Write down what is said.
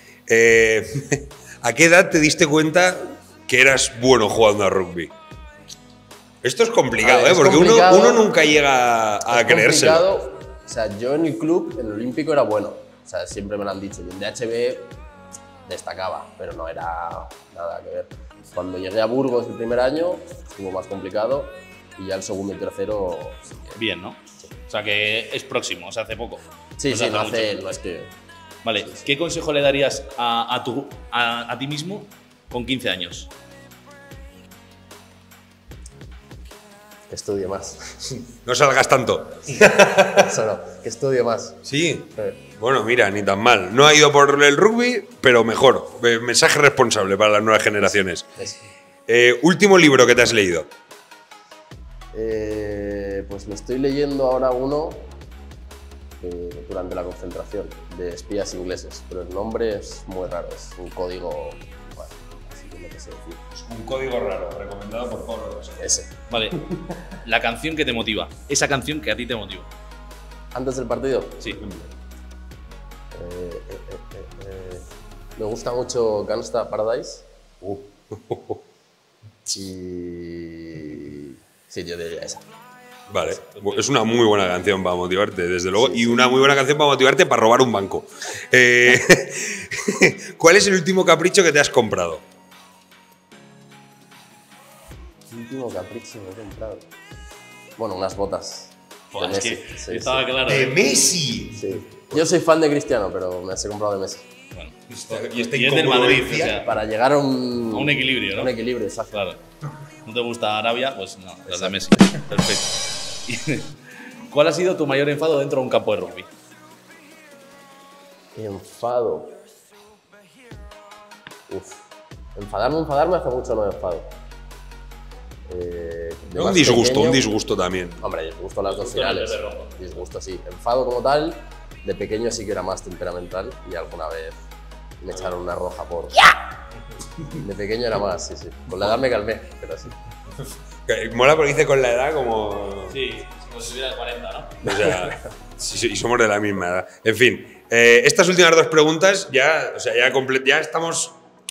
Eh, ¿A qué edad te diste cuenta que eras bueno jugando a rugby? Esto es complicado, ver, ¿eh? es Porque uno, complicado. uno nunca llega a Es creérselo. complicado. O sea, yo en el club, en el olímpico, era bueno. O sea, siempre me lo han dicho. Y en DHB destacaba, pero no era nada que ver. Cuando llegué a Burgos el primer año, estuvo más complicado. Y ya el segundo y tercero. sí que- Bien, ¿no? O sea que es próximo, o sea, hace poco. Sí, No sí, hace no hace. mucho. No es que. Vale, ¿qué consejo le darías a, a tu, a, a ti mismo con 15 años? Que estudie más. No salgas tanto. Eso no, que estudie más. Sí. Eh, Bueno, mira, ni tan mal. No ha ido por el rugby, pero mejor. Eh, Mensaje responsable para las nuevas generaciones. Eh, último libro que te has leído. Eh, pues me estoy leyendo ahora uno durante la concentración de espías ingleses, pero el nombre es muy raro, es un código. Que. Un código raro, recomendado por Pablo. Ese. Vale, la canción que te motiva, esa canción que a ti te motiva. Antes del partido, Sí. eh, eh, eh, eh, eh, me gusta mucho Gangsta Paradise. Y. Sí, yo diría esa. Vale, es una muy buena canción para motivarte, desde luego, y una muy buena canción para motivarte para robar un banco. Eh, ¿Cuál es el último capricho que te has comprado? Último capricho que he comprado. Bueno, unas botas. de es Messi. que Sí, estaba sí. claro. ¡De ¿eh? Messi! Sí. Yo soy fan de Cristiano, pero me las he comprado de Messi. Bueno, Y esta y es del Madrid, o sea, Para llegar a un, A un equilibrio, ¿no? a un equilibrio, exacto. claro. ¿No te gusta Arabia? Pues no, las de Messi. Perfecto. ¿Cuál ha sido tu mayor enfado dentro de un campo de rugby? Enfado. Uf. Enfadarme, enfadarme hace mucho no me enfado. Eh, Un disgusto, pequeño- un disgusto también. Hombre, disgusto las dos finales. Disgusto, sí. Enfado como tal, de pequeño sí que era más temperamental y alguna vez me echaron una roja por. De pequeño era más, sí, sí. Con la edad me calmé, pero sí. Mola porque dice con la edad como... Sí, como si tuviera 40, ¿no? O sea, sí, sí, y somos de la misma edad. En fin, eh, estas últimas dos preguntas ya, o sea, ya, ya estamos